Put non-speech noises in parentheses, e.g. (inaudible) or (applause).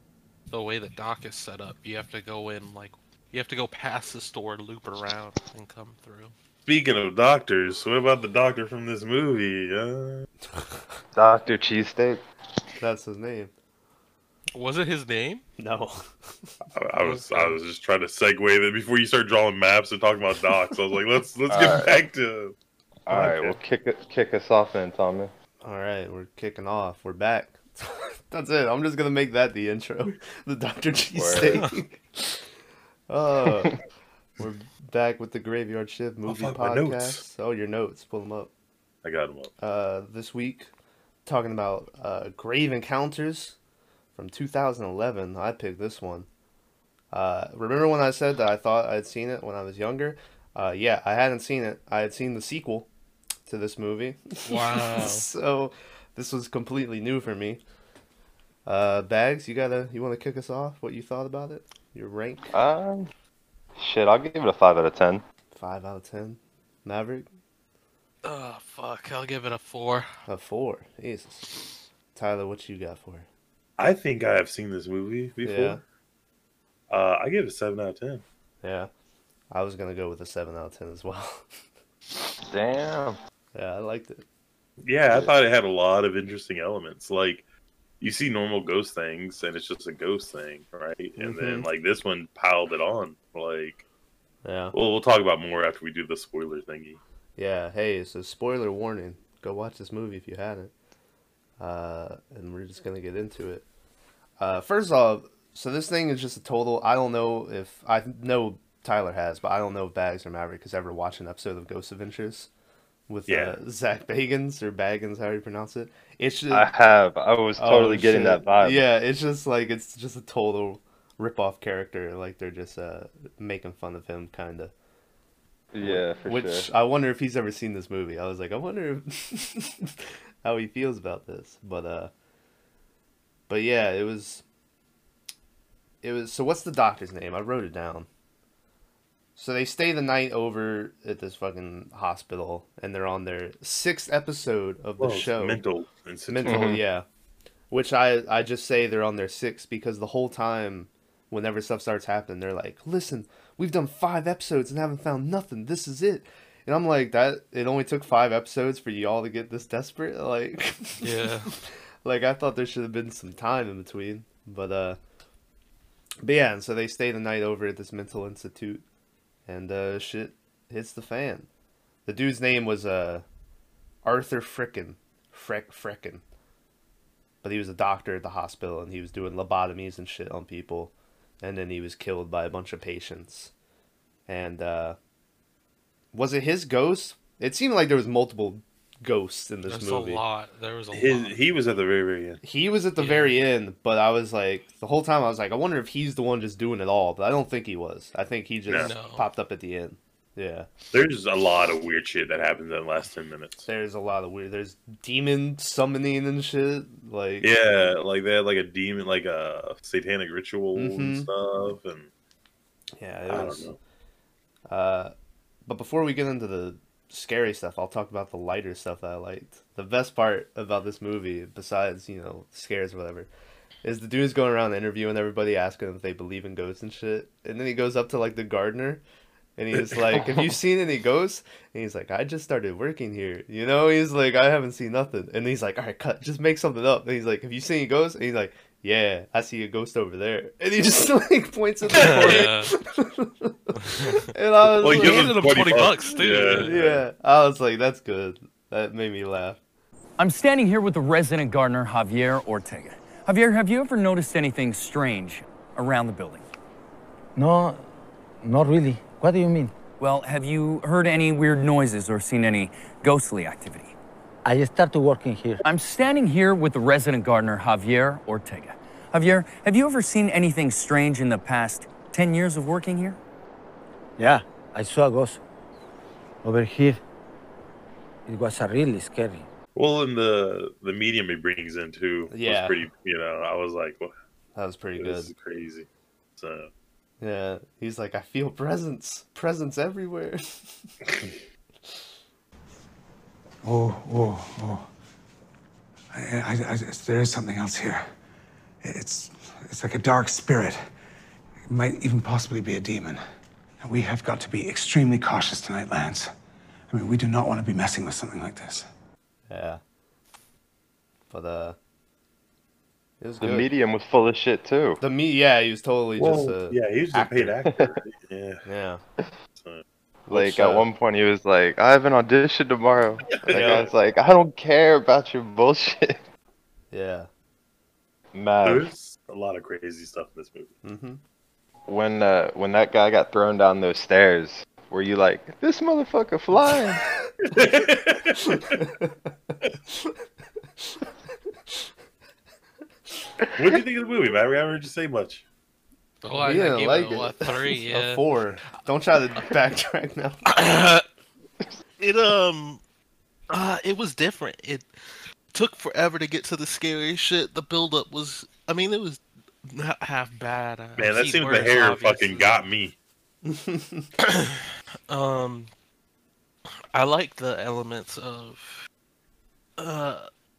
the way the dock is set up, you have to go in like you have to go past the store, loop around, and come through. Speaking of doctors, what about the doctor from this movie? Uh, Doctor Cheesesteak. That's (laughs) his name. Was it his name? No. I, I was I was just trying to segue that before you start drawing maps and talking about docs. I was like, let's let's get Alright. back to All right, Okay. well kick it, kick us off then, Tommy. All right, we're kicking off. We're back. (laughs) That's it. I'm just gonna make that the intro. (laughs) The (laughs) Dr. Cheesesteak. (laughs) uh, we're back with the Graveyard Shift movie find my podcast. notes. Oh, your notes. Pull them up. I got him up. Uh, this week, talking about uh, Grave Encounters from 2011. I picked this one. Uh, remember when I said that I thought I had seen it when I was younger? Uh, yeah, I hadn't seen it. I had seen the sequel to this movie. (laughs) Oh. Wow. so this was completely new for me. Uh, Bags, you gotta you want to kick us off? What you thought about it? Your rank? Um, shit, I'll give it a five out of ten. Five out of ten. Maverick oh fuck! I'll give it a four. a four. Jesus. Tyler, what you got for? it? I think I have seen this movie before. Uh, I give it a seven out of ten. Yeah, I was gonna go with a seven out of ten as well. (laughs) Damn. yeah, I liked it. Yeah, I Yeah. thought it had a lot of interesting elements. Like you see normal ghost things and it's just a ghost thing, right? And then like this one piled it on. Like Yeah, well we'll talk about more after we do the spoiler thingy. yeah. Hey, it's a spoiler warning. Go watch this movie if you hadn't. Uh, and we're just gonna get into it. Uh, first off, so this thing is just a total. I don't know if I know Tyler has, but I don't know if Bags or Maverick has ever watched an episode of Ghost Adventures with Yeah. uh, Zach Bagans or Baggins, how you pronounce it. It's just I have. I was Oh, totally getting that shit. vibe. Yeah, it's just like it's just a total rip-off character. Like they're just uh, making fun of him, kind of. Yeah, for Which sure. I wonder if he's ever seen this movie. I was like, I wonder if (laughs) how he feels about this. But uh, but yeah, it was. It was so. What's the doctor's name? I wrote it down. So they stay the night over at this fucking hospital, and they're on their sixth episode of the Well, it's show Mm-hmm. mental institute. mental yeah which i i just say they're on their six because the whole time whenever stuff starts happening they're like listen we've done five episodes and haven't found nothing this is it and i'm like that it only took five episodes for y'all to get this desperate (laughs) like Yeah. like i thought there should have been some time in between but uh but yeah and so they stay the night over at this mental institute and uh shit hits the fan the dude's name was uh arthur frickin freck frickin but he was a doctor at the hospital and he was doing lobotomies and shit on people and then he was killed by a bunch of patients and uh was it his ghost it seemed like there was multiple ghosts in (laughs) this There's a movie lot. There was a His, lot. he was at the very very end. he was at the Yeah. very end, but I was like the whole time I was like, I wonder if he's the one just doing it all, but I don't think he was. I think he just No. No. popped up at the end. Yeah. There's a lot of weird shit that happens in the last ten minutes. There's a lot of weird there's demon summoning and shit. Like Yeah, like they had like a demon like a satanic ritual and Mhm. stuff and Yeah, it I was don't know. Uh, but before we get into the scary stuff, I'll talk about the lighter stuff that I liked. The best part about this movie, besides you know scares or whatever, is the dude's going around interviewing everybody, asking if they believe in ghosts and shit. And then he goes up to like the gardener, and (laughs) he's like, "Have you seen any ghosts?" And he's like, "I just started working here, you know." He's like, "I haven't seen nothing." And he's like, "All right, cut, just make something up." And he's like, "Have you seen any ghosts?" And he's like, "Yeah, I see a ghost over there." And he just (laughs) like points at the (laughs) Yeah. corner. And I was Well, you like, give handed him him 20 20 bucks, bucks, too. (laughs) yeah, I was like, that's good. That made me laugh. I'm standing here with the resident gardener, Javier Ortega. Javier, have you ever noticed anything strange around the building? No, not really. What do you mean? Well, have you heard any weird noises or seen any ghostly activity? I started working here. I'm standing here with the resident gardener, Javier Ortega. Javier, have you ever seen anything strange in the past 10 years of working here? Yeah, I saw a ghost over here. It was a really scary. Well, and the the medium he brings in too Yeah. was pretty. You know, I was like, "Wow, That was pretty this is good. crazy." So Yeah, he's like, I feel presence, presence everywhere. (laughs) Oh, oh, oh. I, I, I, there is something else here. It's, it's like a dark spirit. It might even possibly be a demon. And we have got to be extremely cautious tonight, Lance. I mean, we do not want to be messing with something like this. Yeah. But uh, it was The good. medium was full of shit too. The me, yeah, he was totally just Well, uh, yeah, he was just a paid (laughs) actor. yeah. yeah. Like Which, at uh, one point he was like, "I have an audition tomorrow." Like Yeah. I was like, "I don't care about your bullshit." (laughs) Yeah. Uh, Mav, There's a lot of crazy stuff in this movie. Mhm. when uh, when that guy got thrown down those stairs, were you like, "This motherfucker flying"? What do you think of the movie, Matt? I haven't heard you say much. Oh, I, I He didn't gave like it a, what, three, (laughs) A yeah. four. Don't try to (laughs) (laughs) backtrack now. (coughs) it um uh it was different. It took forever to get to the scary shit. The build up was I mean it was not half bad. I've Man, that seen scene with worse, the hair obviously. fucking got me. Um I like the elements of uh